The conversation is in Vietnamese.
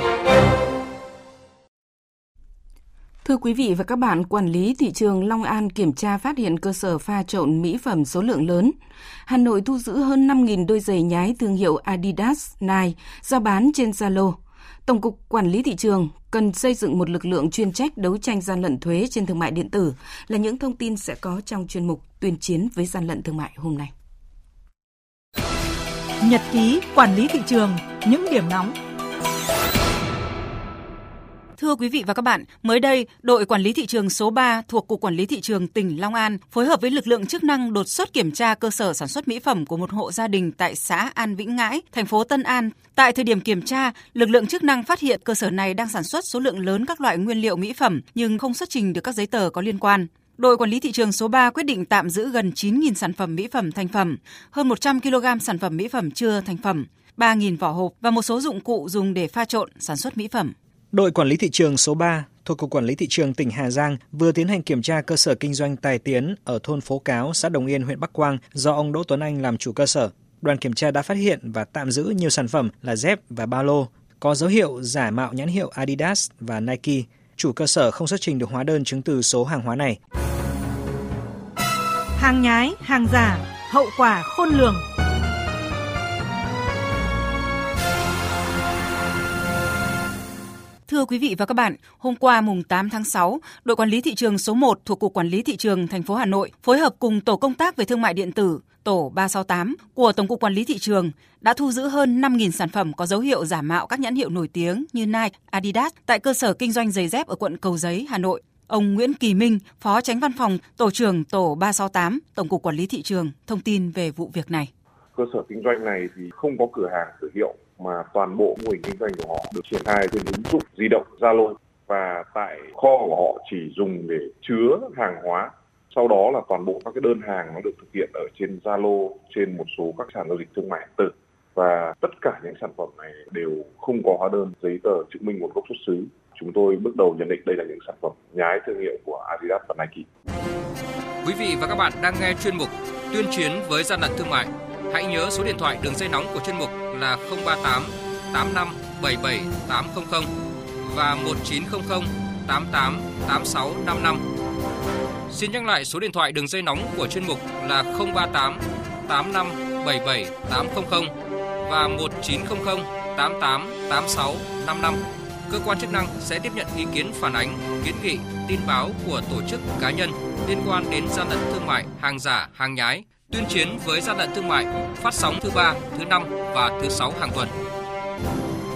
Thưa quý vị và các bạn, quản lý thị trường Long An kiểm tra phát hiện cơ sở pha trộn mỹ phẩm số lượng lớn. Hà Nội thu giữ hơn 5.000 đôi giày nhái thương hiệu Adidas, Nike giao bán trên Zalo. Tổng cục Quản lý thị trường cần xây dựng một lực lượng chuyên trách đấu tranh gian lận thuế trên thương mại điện tử là những thông tin sẽ có trong chuyên mục tuyên chiến với gian lận thương mại hôm nay. Nhật ký quản lý thị trường, những điểm nóng Thưa quý vị và các bạn, mới đây, đội quản lý thị trường số 3 thuộc Cục Quản lý Thị trường tỉnh Long An phối hợp với lực lượng chức năng đột xuất kiểm tra cơ sở sản xuất mỹ phẩm của một hộ gia đình tại xã An Vĩnh Ngãi, thành phố Tân An. Tại thời điểm kiểm tra, lực lượng chức năng phát hiện cơ sở này đang sản xuất số lượng lớn các loại nguyên liệu mỹ phẩm nhưng không xuất trình được các giấy tờ có liên quan. Đội quản lý thị trường số 3 quyết định tạm giữ gần 9.000 sản phẩm mỹ phẩm thành phẩm, hơn 100 kg sản phẩm mỹ phẩm chưa thành phẩm, 3.000 vỏ hộp và một số dụng cụ dùng để pha trộn sản xuất mỹ phẩm. Đội quản lý thị trường số 3 thuộc Cục Quản lý Thị trường tỉnh Hà Giang vừa tiến hành kiểm tra cơ sở kinh doanh Tài Tiến ở thôn Phố Cáo, xã Đồng Yên, huyện Bắc Quang do ông Đỗ Tuấn Anh làm chủ cơ sở. Đoàn kiểm tra đã phát hiện và tạm giữ nhiều sản phẩm là dép và ba lô, có dấu hiệu giả mạo nhãn hiệu Adidas và Nike. Chủ cơ sở không xuất trình được hóa đơn chứng từ số hàng hóa này. Hàng nhái, hàng giả, hậu quả khôn lường. Thưa quý vị và các bạn, hôm qua mùng 8 tháng 6, đội quản lý thị trường số 1 thuộc Cục Quản lý Thị trường thành phố Hà Nội phối hợp cùng Tổ công tác về thương mại điện tử tổ 368 của Tổng cục Quản lý Thị trường đã thu giữ hơn 5.000 sản phẩm có dấu hiệu giả mạo các nhãn hiệu nổi tiếng như Nike, Adidas tại cơ sở kinh doanh giày dép ở quận Cầu Giấy, Hà Nội. Ông Nguyễn Kỳ Minh, Phó Tránh Văn phòng Tổ trưởng Tổ 368, Tổng cục Quản lý Thị trường, thông tin về vụ việc này. Cơ sở kinh doanh này thì không có cửa hàng cửa hiệu mà toàn bộ mô hình kinh doanh của họ được triển khai trên ứng dụng di động Zalo. Và tại kho của họ chỉ dùng để chứa hàng hóa. Sau đó là toàn bộ các cái đơn hàng nó được thực hiện ở trên Zalo trên một số các sàn giao dịch thương mại điện tử. Và tất cả những sản phẩm này đều không có hóa đơn giấy tờ chứng minh nguồn gốc xuất xứ chúng tôi bước đầu nhận định đây là những sản phẩm nhái thương hiệu của Adidas và Nike. Quý vị và các bạn đang nghe chuyên mục Tuyên chiến với gian lận thương mại. Hãy nhớ số điện thoại đường dây nóng của chuyên mục là 038 85 77 800 và 1900 88 86 55. Xin nhắc lại số điện thoại đường dây nóng của chuyên mục là 038 85 77 800 và 1900 88 86 55. Cơ quan chức năng sẽ tiếp nhận ý kiến phản ánh, kiến nghị, tin báo của tổ chức cá nhân liên quan đến gian lận thương mại, hàng giả, hàng nhái, tuyên chiến với gian lận thương mại phát sóng thứ ba, thứ năm và thứ sáu hàng tuần.